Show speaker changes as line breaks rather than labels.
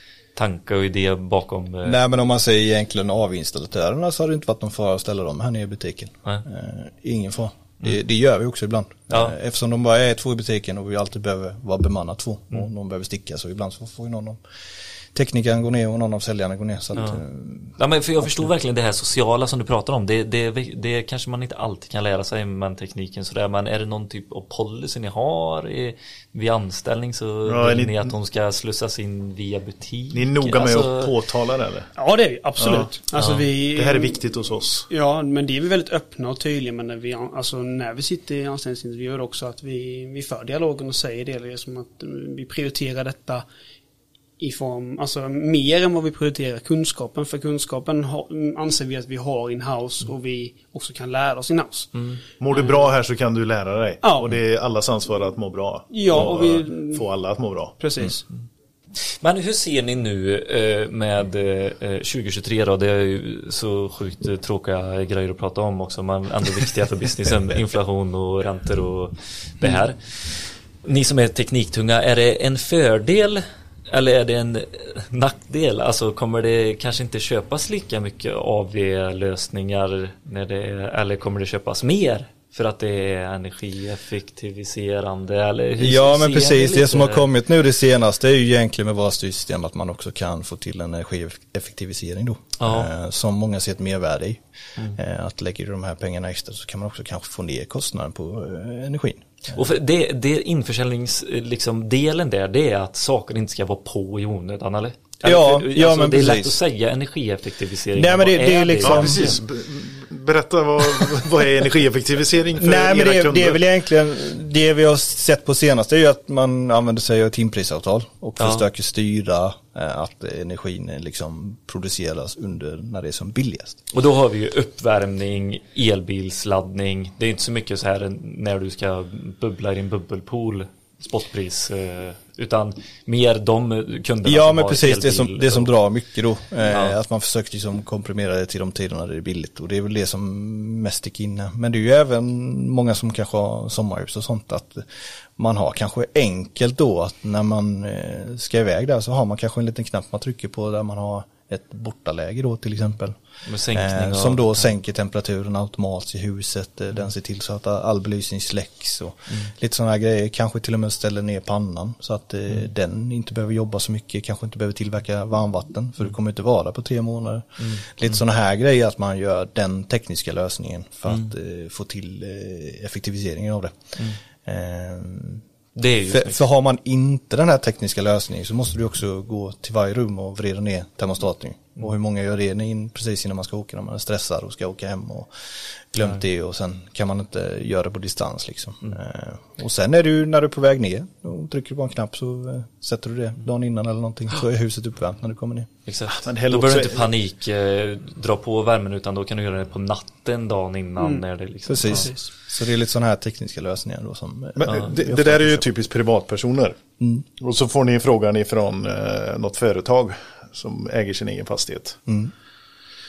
tanke och idé bakom? eh,
Nej men om man säger egentligen avinstallatörerna så har det inte varit någon fara att ställa dem här nere i butiken.
Nej.
Eh, ingen fara. Det, det gör vi också ibland.
Ja.
Eh, Eftersom de bara är två i butiken och vi alltid behöver vara bemannat två. Och någon behöver sticka så ibland så får ju någon av teknikern gå ner och någon av säljarna gå ner. Så att,
Ja.
eh,
Ja, men för jag förstår verkligen det här sociala som du pratar om. Det, det, det kanske man inte alltid kan lära sig med tekniken sådär. Men är det någon typ av policy ni har i, vid anställning så
Ja,
vill
ni-
ni att de ska slussas in via butik?
Ni är noga med
Alltså,
att påtala det eller?
Ja det är vi, absolut. Alltså
Ja.
vi,
Det här är viktigt hos oss.
Ja, men det är vi väldigt öppna och tydliga med när vi, alltså när vi sitter i anställningsintervjuer också att vi, vi för dialogen och säger det liksom att vi prioriterar detta i form, alltså mer än vad vi prioriterar kunskapen. För kunskapen har, anser vi att vi har in-house och vi också kan lära oss in-house.
Mår du bra här så kan du lära dig.
Ja.
Och det är allas ansvar att må bra.
Ja, och vi-
eh, få alla att må bra.
Precis.
Men hur ser ni nu eh, med eh, 2023 då? Det är ju så sjukt eh, tråkiga grejer att prata om också men ändå viktiga för businessen. Inflation och räntor och det här. Ni som är tekniktunga, är det en fördel eller är det en nackdel? Alltså kommer det kanske inte köpas lika mycket AV-lösningar när det är, eller kommer det köpas mer? För att det är energieffektiviserande eller hur
Ja men precis, det
lite?
som har kommit nu det senaste är ju egentligen med våra styrsystem att man också kan få till en energieffektivisering då.
Ja.
Eh, som många ser ett mervärde i. Eh, att lägger du de här pengarna extra så kan man också kanske få ner kostnaden på eh, energin.
Och för det, det införsäljningsdelen liksom, delen där, det är att saker inte ska vara på i onödan eller?
Ja,
Eller,
ja, men
Det är lätt att säga energieffektivisering.
Nej, men det- det är liksom-
Ja, precis. Berätta vad, vad är energieffektivisering för
Nej men
era
det, är-
kunder?
det är väl egentligen det vi har sett på senaste är ju att man använder sig av timprisavtal och
Ja.
försöker styra eh, att energin eh, liksom produceras under när det är som billigast.
Och då har vi ju uppvärmning, elbilsladdning. Det är inte så mycket så här när du ska bubbla i din bubbelpool spotpris. eh, Utan mer de kunderna
Ja
som
men precis det som, det som drar mycket då. Eh,
Ja.
Att man försöker liksom komprimera det till de tiderna det är billigt och det är väl det som mest sticker in. här. Men det är ju även många som kanske har sommarhus och sånt att man har kanske enkelt då att när man eh, ska iväg där så har man kanske en liten knapp man trycker på där man har ett bortaläge då till exempel. Eh, som då sänker temperaturen automatiskt i huset. Eh, Den ser till så att all belysning släcks och
Mm.
lite sådana här grejer. Kanske till och med ställer ner pannan så att eh,
Mm.
den inte behöver jobba så mycket. Kanske inte behöver tillverka varmvatten för
Mm.
du kommer inte vara på tre månader. Lite sådana här grejer att man gör den tekniska lösningen för
Mm.
att eh, få till eh, effektiviseringen av det. För, för har man inte den här tekniska lösningen så måste du också gå till varje rum och vrida ner termostaten. Och hur många gör det in, precis innan man ska åka när man är stressad och ska åka hem och glömt det och sen kan man inte göra det på distans liksom. Eh, och sen är du när du är på väg ner, då trycker du på en knapp så eh, sätter du det dagen innan eller någonting så är huset uppvärmt när du kommer ner.
Exakt.
Men
då behöver du inte panik eh, dra på värmen utan då kan du göra det på natten dagen innan när det liksom
Precis. Så det är lite sådana här tekniska lösningar då som eh,
Men
ja,
det, det där är ju typiskt privatpersoner.
Mm.
Och så får ni frågan ifrån eh, något företag som äger sin egen fastighet.
Mm.